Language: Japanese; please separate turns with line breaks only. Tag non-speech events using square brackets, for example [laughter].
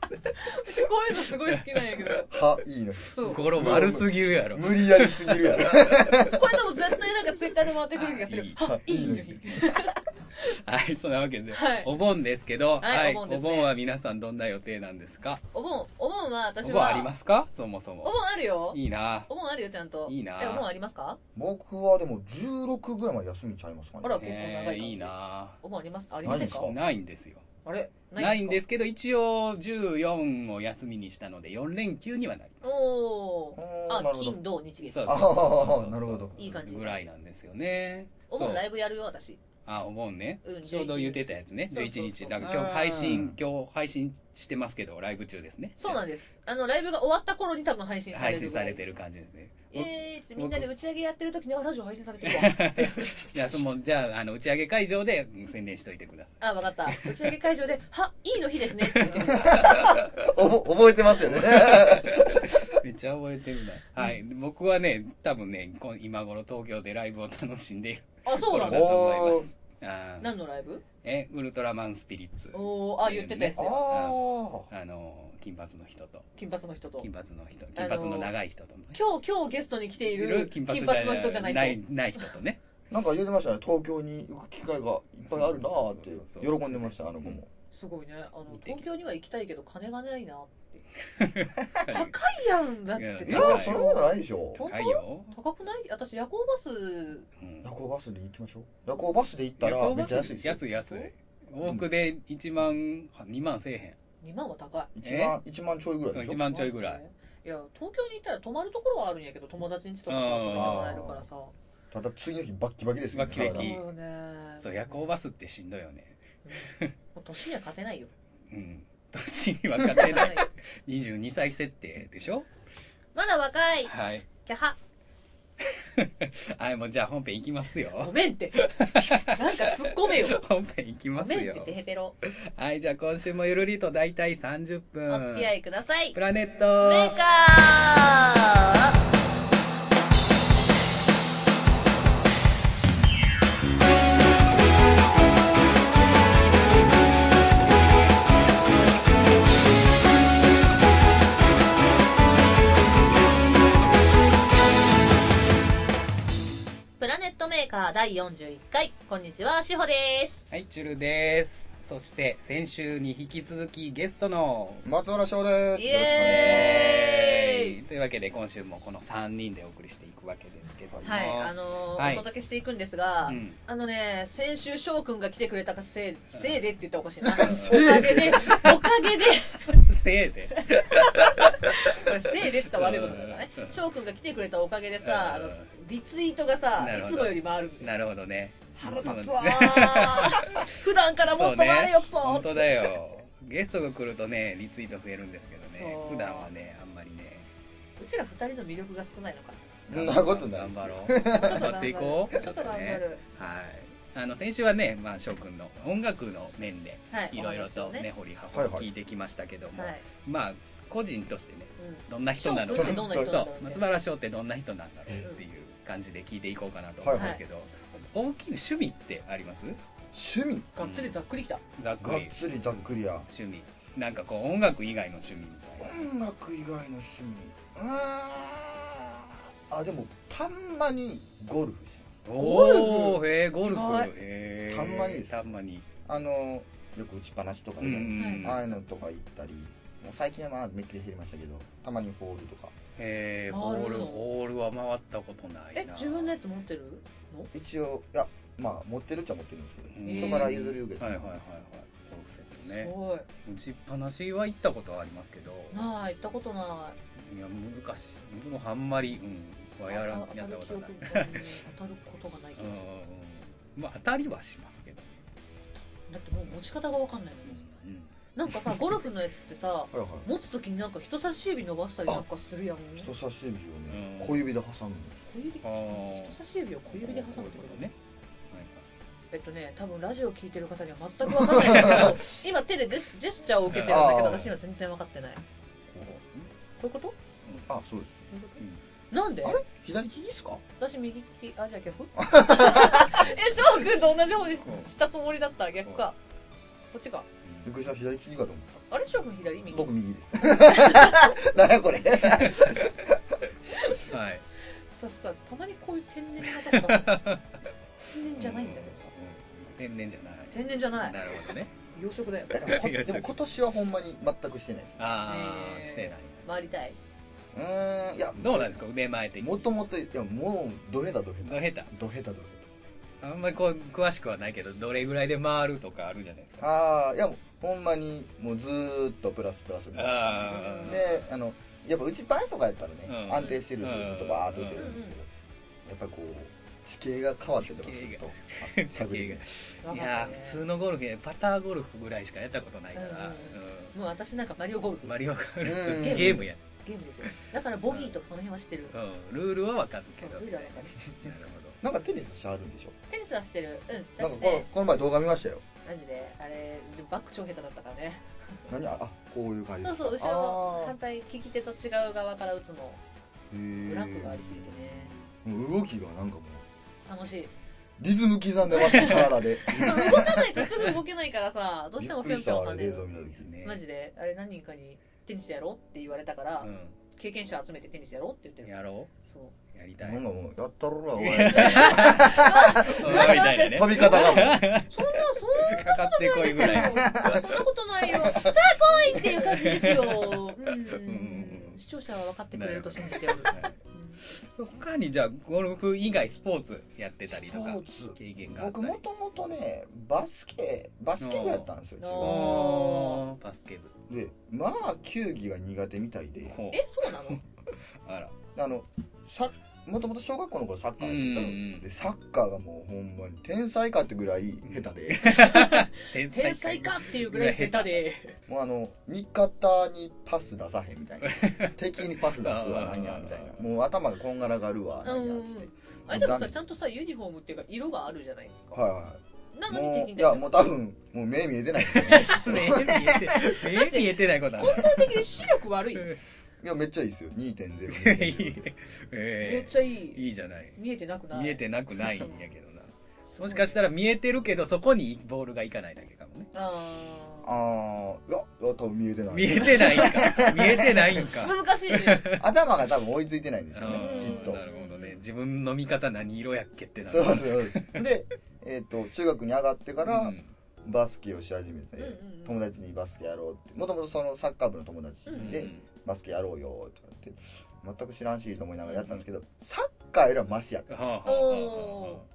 のすごい好きなんやけど。
はいいの
そう。こ
心丸すぎるやろ。
無理やりすぎるやろ [laughs]
れでも絶対なんかツイッターで回ってくる気がする。は、いいの日。
はい、そんなわけで、
はい
お盆ですけど、
はいお盆ですね
お盆は皆さんどんな予定なんですか
お盆、お盆は私
お
は。
盆ありますかそもそ
お
も。
盆あるよ。
いいな
お盆あるよ、ちゃんと。
いいな
え、お盆ありますか
僕はでも16ぐらいまで休みちゃいますかね
あら結構長い
え
感
ー
じ
いいな
お盆ありますありませんか
ないん
ないんですよ。
あれ
ないんですすけど、一応14を休みにしたので、4連休にはなり
かおー。
おー
あ
な、るほ
金、
ど
土、日、月
そう。
あ
そうそう
なるほど
いい感じ
ぐらいなんですよね。
お盆ラ
そ
イ
う
ブやるよ、私。
あ、お盆ね。
うん
ちょうど言ってたやつね。
そうそうそう
11日。だから今日配
うん
信、今日配信してますけど、ライブ中ですね。
そうなんです。あの、ライブが終わった頃に多分配信され
配
る。
信されてる。感じですね。
えー、ちょっとみんなで打ち上げやってる時に、あ、ラジオ配信されてるわ。
じゃあ、その、じゃあ、あの、打ち上げ会場でうん宣伝しといてく [laughs] ださ
あ、わか [laughs] った。打ち上げ会場で、は、いいの日ですね [laughs] って言ってる。
おぼ覚えてますよね
い。めっちゃ覚えてるな。はい。僕はね、多分ね、こん今頃東京でライブを楽しんでいる
あ、そうな
頃
ん
だ
だ
と。思います。あー
何のライブ
え、ウルトラマンスピリッツ。
おー、あ、言ってたやつ
あ
よ。
あ
あの、金髪の人と、
金髪の人と。
金髪の人、金髪の長い人とね、
今日、今日ゲストに来ている金髪の人じゃない人。
ないない人とね。
なんか言ってましたね東京に行く機会がいっぱいあるなーって
そうそう
喜
そうん
でましたあの子も
すごいね。あの
見、てき
東京には行きたいけど金がないなって。高い
は
やんだっ
い
て。
いやーそんなことないでしょ
い高いよ。
高くない私、夜行バス、
うん
夜行バスで行きましょう夜行バスで行った
夜
ら
行
め
バ
っちゃ安い
ス
ですよ
安い安い。往復で1万、2万せえへん。
2万は高い。
1万一万ちょいぐらいでしょ
1万ちょいぐらい。
いや、東京に行ったら泊まるところはあるんやけど、友達ん家とかさ、泊めてもらえるからさ。
ただ次の日バッキバキですよね
バッキバ
そう
キ
よね。
そう、夜行バスってしんどいよね。
もう年には勝てないよ。
うん。年には勝て
[laughs]
ない。
勝てない
22歳設定でしょ
まだ [laughs] 若い。
はい。
キャハ。
はい、もうじゃあ本編いきます
ご [laughs]
よ。
めんって。なんか突っ込めよ。
本編いき
ご
ます
めんって、
よ
テ。ヘペロ。
はい、じゃあ今週もゆるりと大体30分。
お付き合いください
プ。ラネット
メーカープラネットメーカー第41回こんにちはしほです
はい、チュルです。そして、先週に引き続きゲストの、
松原翔です
イ
よろしくお願いします
エーイ
というわけで、今週もこの3人でお送りしていくわけですけども。
はいあのー
はい
お届けしていくんですが、
うん [laughs]
あのね、先週翔くんが来てくれたかせいせいでって言ったらおか
[laughs]
しいな。お
せいで
かげで、おかげで、
せいで。
これせいでって言ったら悪いことだからね
う。ん
翔くんが来てくれたおかげでさ、あ
うん
の、リツイートがさ
なる、ほ
い
ど
つもより回るんだよ。
なるほどね。
腹立つわ
[laughs]
ー。普段からもっと回れよ、クソ
本当だよ。ゲストが来るとね、リツイート増えるんですけどね
そ。う
普段はね、あんまりね。
うちら二人の魅力が少ないのか
そんなことない
頑
です
張ろう。
な。ちょっと
頑
頑
張っ
張
てい
る。
こ
ち
う。
ょっと頑張
ね。
る。
はい。あの、先週はね、まあ、翔くんの音楽の面で、
はい。
いろいろ
お話
と
を
ね、。掘り葉
は
掘
いはい
り聞いてきましたけども、
はい。
まあ、個人としてね、
うん
どんな人なの
翔
か
くんってどんな人なんだ
そ
ろう
う
ね
松原翔ってどんな人なんだろうっていう感じで聞いていこうかなと思うんですけど、大きい趣味ってあります
趣味
がっつりざっくりきた。
ざっく
がっ
り
つりざっくりや
趣味なんかこう音楽以外の趣味みたいな
音楽以外の趣味うーんあでもたんまにゴルフし
おおへえゴルフ
意外
へえ
たんまにです
たんまに
ますあのよく打ちっぱなしとかあ
うん
る
う
じゃないです
ん
かああ
へ
いうのとか行ったりもう最近はまあめっきり減りましたけどたまにホールとか
え
回
ホー
る
ル
の
ホールは回ったことないな
え、自分のやつ持ってるの
一応いやまあ持ってるっちゃ持ってるんですけ
うん
ど人から譲り受けて
はいはいはいはいゴルフセット
す
ね
ごい。
打ちっぱなしは行ったことはありますけど
なあ、行ったことない。
いや難しい僕もあんまりうんはやらん
当
やった
る
ことない
記憶がね当たることがない気
う
が
ん
す
うん
る
うんまあ当たりはしますけど、
だってもう持ち方が分かんないもんね
うん
なんかさゴルフのやつってさ
はいはい
持つ時になんか人差し指伸ばしたりなんかするやんね
人差し指をね
うん
小指で挟むんで
小指
あー
人差し指を小指で挟むってことね
ね、
え
はいはい [laughs]
っとね多分ラジオ聞いてる方には全く分かんないんだけど今手でジェスジェスチャーを受けてるんだけど
あー
私には全然分かってないこういうことこ
あそうです
ういうこ
うん
となんで
あれ左利きですか
私右利きあじゃあ逆
[laughs]
え翔くんと同じ方にししたつもりだった逆かこっちか
びっくりした左利きかと思った
あれ翔くん左右
僕右です [laughs] なんや
[laughs]
これ
はい
私さたまにこういう天然なとこだ天然じゃないんだけどさ
うん天然じゃない
天然じゃない
なるほどね
養殖だよ
でもこでも今年はほんまに全くしてないです
ああ
えー
してない
回りたいう
ーんいや
どうなんですか腕前的に
もともといやもうドヘタドヘ
の
タ
下手
ドヘタドヘ
あんまりこう詳しくはないけどどれぐらいで回るとかあるじゃないです
タ
か
ああいやもうほんまにもうずーっとプラスプラスみたいな
あー
であのやっぱうちバイスとかやったらね、
うん
安定してるんで
うん
ずっとバーっと打てるんですけど、やっぱこう地形が変わってとかすると
地形が
全く
[laughs]
できな
分
い
かっ
い
た
や
ね
ー普通のゴルフでパターゴルフぐらいしかやったことないから、
うんうん
う
もう私なんかマリオゴルフ
んマリオゴル
うん
フゲームや、
ゲームですよだからボギーとかその辺は知ってる
うん、ルールは分かるけ
そ
ど
うルールは分かる
なるほど
なんかテニスしはるんでしょ
テニスはしてるうんだ
なん
し
かこの
て
この前動画見ましたよ
マジであれバック超下手だったからね
何ああこういう感じ
そうそう後
あ
ろ
ー
反対利き手と違う側から打つの
へー
ブランクがありすぎてね
もう動きがなんかもう
楽しい
リズム刻んでました体で
そう動かないとすぐ動けないからさ [laughs] どうしてもぴょんぴょん跳ね
びっくりしたあれ映像
る
見た時
ですね
マジであれ何人かにテニスやろうって言われたから、経験者集めてテニスやろうって言って
うん、
る
やろ
そう
うやりた
ないんかもうやったろらおい
うん
待って
みたいなね
飛び方がも
そんなそ
かかってこいぐらい
んなそんなことないよさあ来いっていう感じですようん
んうん
視聴者は分かってくれると信じておる
他にじゃあゴルフ以外スポーツやってたり
ス
と
ポ
か
ーツ
経験があった
[laughs] 僕
り
もともとねバスケバスケ部やったんですよ中学
おーバスケ部
でまあ球技が苦手みたいで
ほう
えそうなの
あら
あのさもともと小学校の頃サッカーやってた
うんうんうん
んでサッカーがもうほんまに天才かってぐらい下手で、
天
天才かっていうぐらい下手で
もうあの味方にパス出さへんみたいな敵にパス出すわなんやみたいなもう頭がこんがらがるわなんやっつって
うんあれでもさちゃんとさユニフォームっていうか色があるじゃないですか、
はいは
ないのに
も
敵
う
に対
い
し
や
て
もう多分もう目見えてないんですよ
目見えて目見えてないことはない
基本的に視力悪い
いやめっちゃいいですよ2.0
[laughs]
2.0
め
え
っ
え
ちゃいい
いいじゃない
見えてなくない
見えてなくないんやけどな
すご
も
い
しかしたら見えてるけどそこにボールがいかないだけかもね
あ
ああいやいや多分見えてない
見えてないんか見えてないん
ー
か
難
[laughs]
しいね
頭が多分追いついてないんでしょうね
あー
きっと
なるほどね自分の見方何色やっけってな
そう
る
そうそうで、えー、と中学に上がってから、
うん
バスケをし始めて、
うんうんうん
友達にバスケやろうってもともとそのサッカー部の友達で、
うん
バスケやろうよとか言って全く知らんしと思いながらやったんですけど、サッカーよりはマシやった
はあはあはあは